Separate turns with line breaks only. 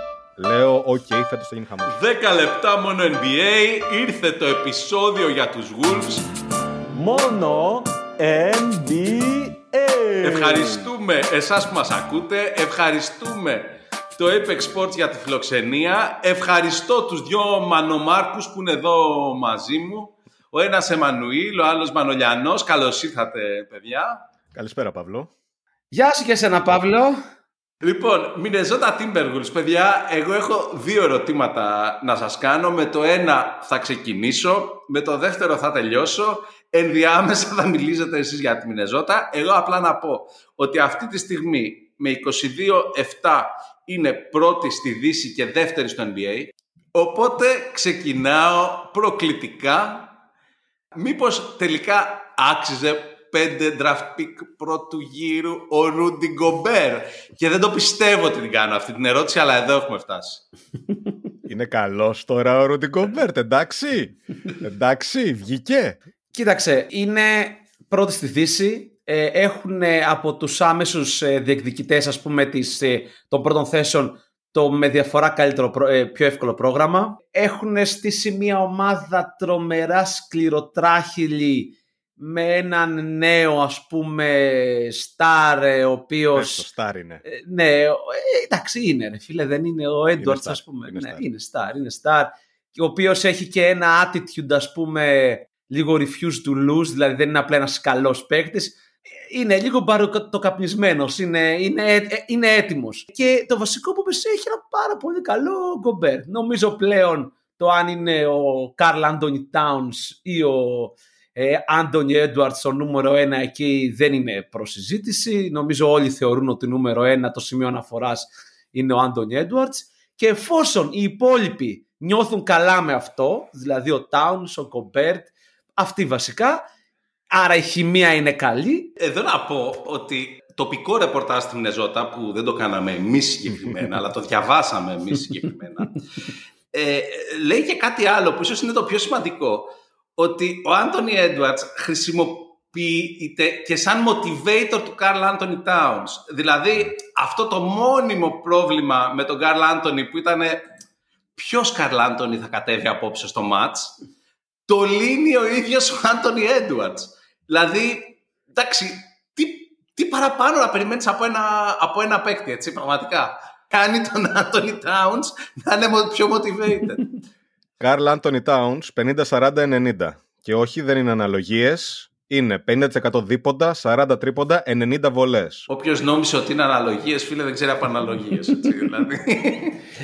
λέω: Οκ, okay, φέτος θα γίνει χαμός.
10 λεπτά μόνο NBA, ήρθε το επεισόδιο για τους Wolves.
Μόνο NBA.
Ευχαριστούμε εσάς που μας ακούτε, ευχαριστούμε το Apex Sports για τη φιλοξενία, ευχαριστώ τους δυο μανομάρκους που είναι εδώ μαζί μου, ο ένας Εμμανουήλ, ο άλλος Μανολιανός, καλώς ήρθατε παιδιά.
Καλησπέρα, Παύλο.
Γεια σου και εσένα, Παύλο.
Λοιπόν, Μινεζότα Timberwolves, παιδιά, εγώ έχω δύο ερωτήματα να σας κάνω. Με το ένα θα ξεκινήσω, με το δεύτερο θα τελειώσω. Ενδιάμεσα θα μιλήσετε εσείς για τη Μινεζότα. Εγώ απλά να πω ότι αυτή τη στιγμή με 22-7 είναι πρώτη στη Δύση και δεύτερη στο NBA. Οπότε ξεκινάω προκλητικά. Μήπως τελικά άξιζε πέντε draft pick πρώτου γύρου ο Ρούντι Γκομπέρ. Και δεν το πιστεύω ότι την κάνω αυτή την ερώτηση, αλλά εδώ έχουμε φτάσει.
Είναι καλός τώρα ο Ρούντι Γκομπέρ, εντάξει. εντάξει, βγήκε.
Κοίταξε, είναι πρώτη στη Δύση. Ε, έχουν από τους άμεσους ε, διεκδικητές, ας πούμε, της, ε, των πρώτων θέσεων το με διαφορά καλύτερο, πιο εύκολο πρόγραμμα. Έχουν στήσει μια ομάδα τρομερά σκληροτράχυλη με έναν νέο ας πούμε στάρ ο οποίος...
Το στάρ είναι.
Ναι, εντάξει είναι ρε φίλε, δεν είναι ο Έντουαρτς ας πούμε.
Είναι
ναι, είναι στάρ, είναι στάρ. Ο οποίος έχει και ένα attitude ας πούμε λίγο refuse to lose, δηλαδή δεν είναι απλά ένας καλός παίκτης. Είναι λίγο μπαροκαπνισμένο, είναι, είναι, είναι έτοιμος. Και το βασικό που πες έχει ένα πάρα πολύ καλό γκομπέρ. Νομίζω πλέον το αν είναι ο Καρλ Άντωνι Towns ή ο Άντωνι Έντουαρτς ο νούμερο ένα εκεί δεν είναι προσυζήτηση. Νομίζω όλοι θεωρούν ότι νούμερο ένα το σημείο αναφοράς είναι ο Άντωνι Έντουαρτς. Και εφόσον οι υπόλοιποι νιώθουν καλά με αυτό, δηλαδή ο Towns, ο Κομπέρτ, αυτοί βασικά, άρα η χημεία είναι καλή.
Εδώ να πω ότι τοπικό ρεπορτάζ στην Μινεζότα, που δεν το κάναμε εμείς συγκεκριμένα, αλλά το διαβάσαμε εμείς συγκεκριμένα, ε, λέει και κάτι άλλο που ίσως είναι το πιο σημαντικό, ότι ο Άντωνι Έντουαρτς χρησιμοποιείται και σαν motivator του Καρλ Άντωνι Towns. Δηλαδή αυτό το μόνιμο πρόβλημα με τον Καρλ Άντωνι που ήταν ποιος Καρλ Άντωνι θα κατέβει απόψε στο μάτς, το λύνει ο ίδιος ο Άντωνι Έντουαρτς. Δηλαδή, εντάξει, τι, τι παραπάνω να περιμένεις από ένα, από ένα παίκτη, έτσι, πραγματικά. Κάνει τον Άντωνι Towns να είναι πιο motivated.
Καρλ Άντωνι Towns 50-40-90. Και όχι, δεν είναι αναλογίες. Είναι 50% δίποντα, 40 τρίποντα, 90 βολές.
Όποιος νόμισε ότι είναι αναλογίες, φίλε, δεν ξέρει από αναλογίες. Δηλαδή.